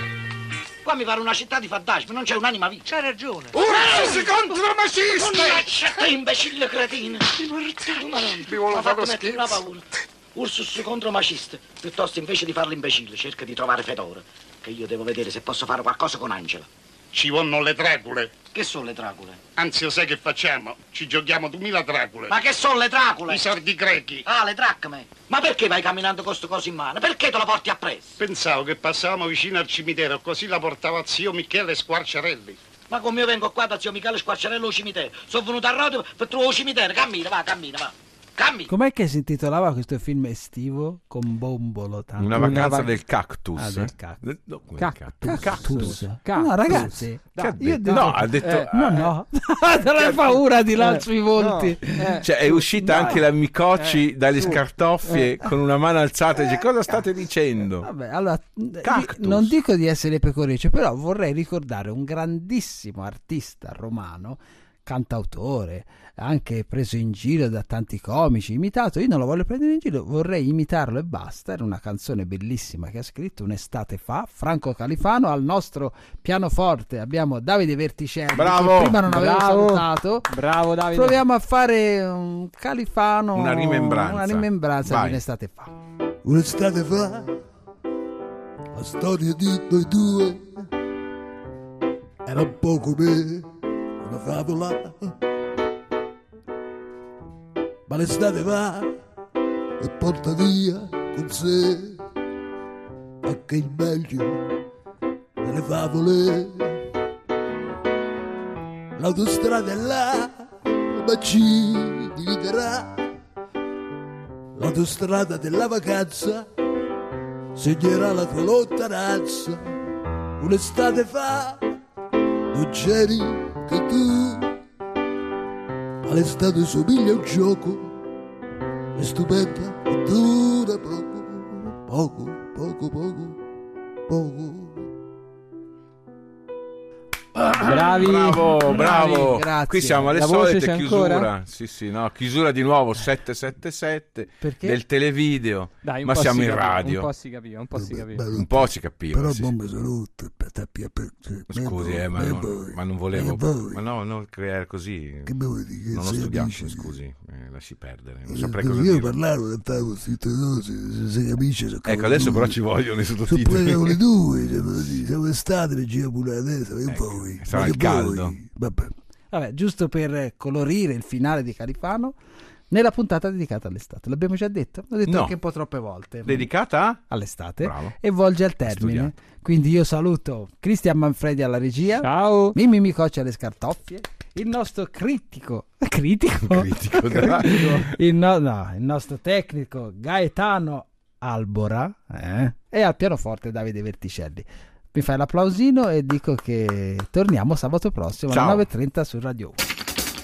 Qua mi pare una città di fantasmi, non c'è un'anima viva. C'ha ragione. Ursus contro maciste! Mannaggia te, imbecille cretino! Mi vuole fare lo mettere una paura. Ursus contro maciste. Piuttosto, invece di farlo imbecille, cerca di trovare Fedora. Che io devo vedere se posso fare qualcosa con Angela. Ci vanno le dracule. Che sono le dracule? Anzi, lo sai che facciamo? Ci giochiamo 2000 dracule. Ma che sono le dracule? I sardi grechi. Ah, le dracme. Ma perché vai camminando con sto coso in mano? Perché te lo porti appresso? Pensavo che passavamo vicino al cimitero, così la portava zio Michele Squarciarelli. Ma come io vengo qua da zio Michele Squarciarello al cimitero? Sono venuto a Rodi per trovare il cimitero. Cammina, va, cammina, va. Cammina. Com'è che si intitolava questo film estivo con bombolo? Tanto? Una vacanza del cactus. Ah, del cactus. Eh, no, come Cactus. cactus? Cactus. Cactus. No, ragazzi, Che ha dai, io detto? dico- No, ha detto- Eh, no, no. Eh, Dalla paura di là sui volti. Eh, Cioè, è uscita anche la Micocci dalle scartoffie con una mano alzata e dice: Cosa state dicendo? Eh. Vabbè, allora, mh, io non dico di essere pecoreccio, però vorrei ricordare un grandissimo artista romano, cantautore, anche preso in giro da tanti comici, imitato. Io non lo voglio prendere in giro, vorrei imitarlo e basta. Era una canzone bellissima che ha scritto un'estate fa, Franco Califano, al nostro pianoforte abbiamo Davide Verticelli, Bravo! che prima non avevo Bravo! salutato. Bravo Davide. Proviamo a fare un Califano, Una rimembranza. una rimembranza Vai. di un'estate fa. é Un'estate fa, la storia di noi due era um un po' come una favola. Ma é l'estate va e porta via con sé anche il meglio delle favole. L'autostrada è là, ma ci dividerà l'autostrada della vacanza segnerà la tua lontananza. Un'estate fa, non c'eri che tu all'estate somiglia a un gioco è stupenda e dura poco poco poco poco poco Bravi. bravo, Bravi, bravo. grazie. Qui siamo alle La voce c'è solite chiusura. ancora? Sì, sì, no, chiusura di nuovo 777 Perché? del televideo. Dai, un ma po' siamo si in capiva, radio. Un po' si capiva, un po' si capiva. Un po' si capiva. però sì. bomba salute per te, cioè, per- per- per- Scusi, per- eh, ma, per- non, ma non volevo. per voi. Ma no, non creare così. Che vuoi dire? Non lo Se studiamo, dici- scusi, eh, lasci perdere. Non Eh, saprei perché cosa io dire. parlavo e favo tutte cose, se si capisce sono Ecco, adesso però ci vogliono i sono pure con le sottotitoli. due siamo, così, siamo estate per girare pure la testa che voi Ecco, Sarà Ma il che voi? caldo. Vabbè. Vabbè, giusto per eh, colorire il finale di Califano nella puntata dedicata all'estate. L'abbiamo già detto? L'ho detto No. anche un po' troppe volte. Dedicata a? All'estate. Bravo. e volge al termine. Studiato. Quindi io saluto Cristian Manfredi alla regia. Ciao. Mimmi Micocci alle scartoffie. Il nostro critico. Critico? critico, dai. il, no- no, il nostro tecnico Gaetano Albora. eh, E al pianoforte Davide Verticelli. Mi fai l'applausino e dico che torniamo sabato prossimo Ciao. alle 9.30 su Radio